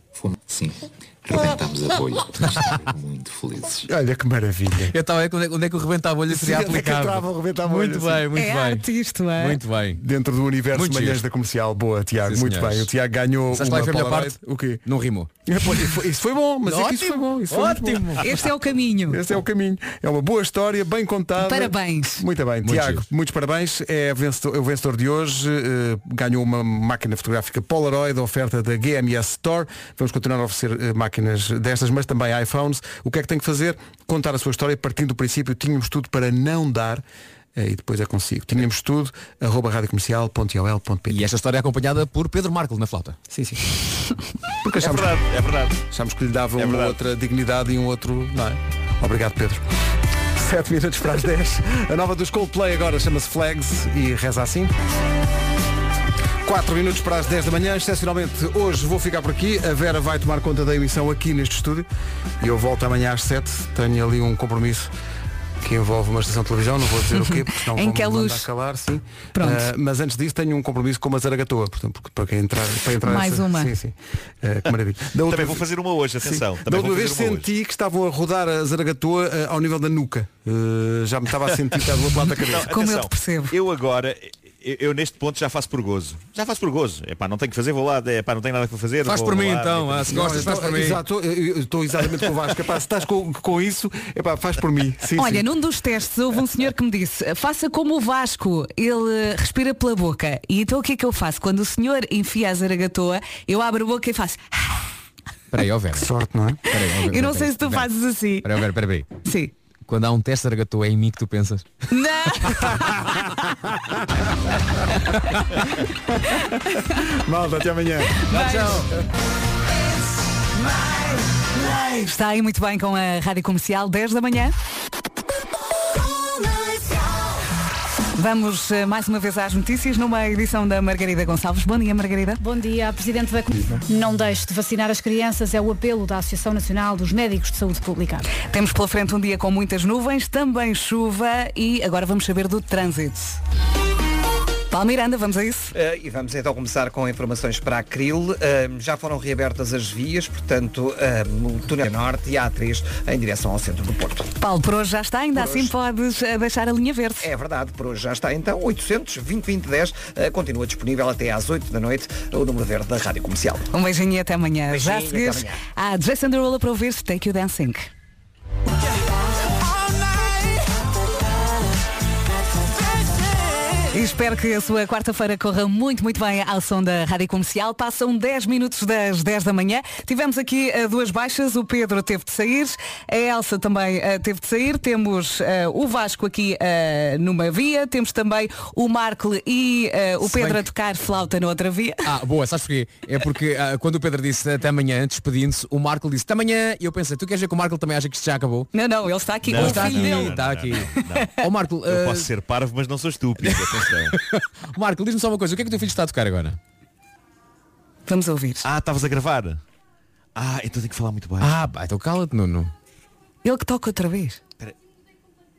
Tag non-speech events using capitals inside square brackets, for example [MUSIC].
Sim, arrebentámos a bolha. Estamos muito felizes. Olha que maravilha. Eu estava a ver onde é que- onde é que o rebenta a bolha seria Sim, onde é que aplicado. entrava o rebenta a bolha, Muito sim. bem, muito É bem. arte isto, é? Muito bem. Dentro do universo Muito Manhãs giro. da Comercial. Boa, Tiago, Sim, muito senhores. bem. O Tiago ganhou Sabes uma qual é que foi a melhor Polaroid. parte? O quê? Não rimou. Pois, foi- Isso foi bom, mas é que isso foi bom. Isso foi muito bom. Este é [LAUGHS] o caminho. Esse é o caminho. É uma boa história, bem contada. Parabéns. Muito bem, Muito Tiago, giro. muitos parabéns. É vencedor- é o vencedor de hoje. eh, ganhou uma máquina fotográfica Polaroid, oferta da GMS Store. Vamos continuar a oferecer eh, máquinas destas, mas também iPhones. O que é que tem que fazer? Contar a sua história partindo do princípio. Tínhamos tudo para não dar. eh, E depois é consigo. Tínhamos tudo, arroba radiocomercial.ol.pt E esta história é acompanhada por Pedro Marco na flauta. Sim, sim. Porque É achamos, verdade, é verdade. achamos que lhe dava É uma verdade. outra dignidade e um outro. Não é? Obrigado, Pedro. 7 minutos para as 10. A nova dos Coldplay agora chama-se Flags e reza assim. 4 minutos para as 10 da manhã, excepcionalmente hoje vou ficar por aqui. A Vera vai tomar conta da emissão aqui neste estúdio e eu volto amanhã às 7. Tenho ali um compromisso que envolve uma estação de televisão, não vou dizer o quê, porque senão [LAUGHS] Em vou que é me mandar luz. calar, sim. Pronto. Ah, mas antes disso tenho um compromisso com uma zaragatoa, portanto, porque para quem entrar, para entrar Mais nessa- uma. Sim, sim. Ah, que maravilha. Da outra Também vou fazer uma hoje, atenção. da Também última vou vez fazer uma hoje. senti que estavam a rodar a zaragatoa eh, ao nível da nuca. Eh, já me estava a sentir que estava do outro lado da cabeça. Como eu te percebo. Então, Eu agora, eu, eu neste ponto já faço por gozo. Já faço por gozo. É pá, não tenho que fazer, vou lá, é pá, não tenho nada que fazer. Faz vou por mim lá, então, meto- ah, se gostas, faz por mim. Exato, eu- eu estou exatamente com o Vasco. Epá, se estás com, com isso, epá, faz por mim. Sim, Olha, sim. num dos testes houve um senhor que me disse faça como o Vasco, ele eh, respira pela boca. E então o que é que eu faço? Quando o senhor enfia a zaragatoa, eu abro a boca e faço. Espera aí, ó Vera. Que sorte, não é? Espera aí, ó, Vera, Eu não espera sei aí. se tu Vera, fazes assim. Espera aí, ó, Vera, espera aí. Sim. Quando há um teste de argatoa é em mim que tu pensas. Não! Malta, até amanhã. Está aí muito bem com a Rádio Comercial, 10 da manhã. Vamos eh, mais uma vez às notícias numa edição da Margarida Gonçalves. Bom dia, Margarida. Bom dia, Presidente da Comissão. Não deixe de vacinar as crianças, é o apelo da Associação Nacional dos Médicos de Saúde Pública. Temos pela frente um dia com muitas nuvens, também chuva e agora vamos saber do trânsito. Paulo Miranda, vamos a isso? Eh, e vamos então começar com informações para a Cril. já foram reabertas as vias, portanto, no o túnel norte e a A3 em direção ao centro do Porto. Paulo, por hoje já está, ainda assim podes eh, deixar a linha verde. É verdade, por hoje já está então. 800 20 20 10 eh, continua disponível até às 8 da noite o número verde da Rádio Comercial. Um beijinho e até amanhã. Beijinho, já a seguir, até amanhã. há Jason Derulo para ouvir Take You Dancing. E espero que a sua quarta-feira corra muito, muito bem ao som da Rádio Comercial. Passam 10 minutos das 10 da manhã. Tivemos aqui eh, duas baixas. O Pedro teve de sair. A Elsa também eh, teve de sair. Temos eh, o Vasco aqui eh, numa via. Temos também o Marco e eh, o Se bem Pedro a que- tocar flauta na outra via. [LAUGHS] Ah, boa, sabes porquê? É porque ah, quando o Pedro disse até amanhã, despedindo-se, o Marco disse até amanhã e eu pensei, tu queres ver que o Marco também acha que isto já acabou? Não, não, ele está aqui. Não, o não, filho não, dele. não, Está Tá aqui. Ó Marco, Eu ah, posso ser parvo, mas não sou [LAUGHS] estúpido. Atenção. Marco, diz-me só uma coisa, o que é que o teu filho está a tocar agora? Vamos ouvir. ah, estavas a gravar? Ah, então tenho que falar muito baixo. Ah, pá, então cala-te, Nuno. Ele que toca outra vez.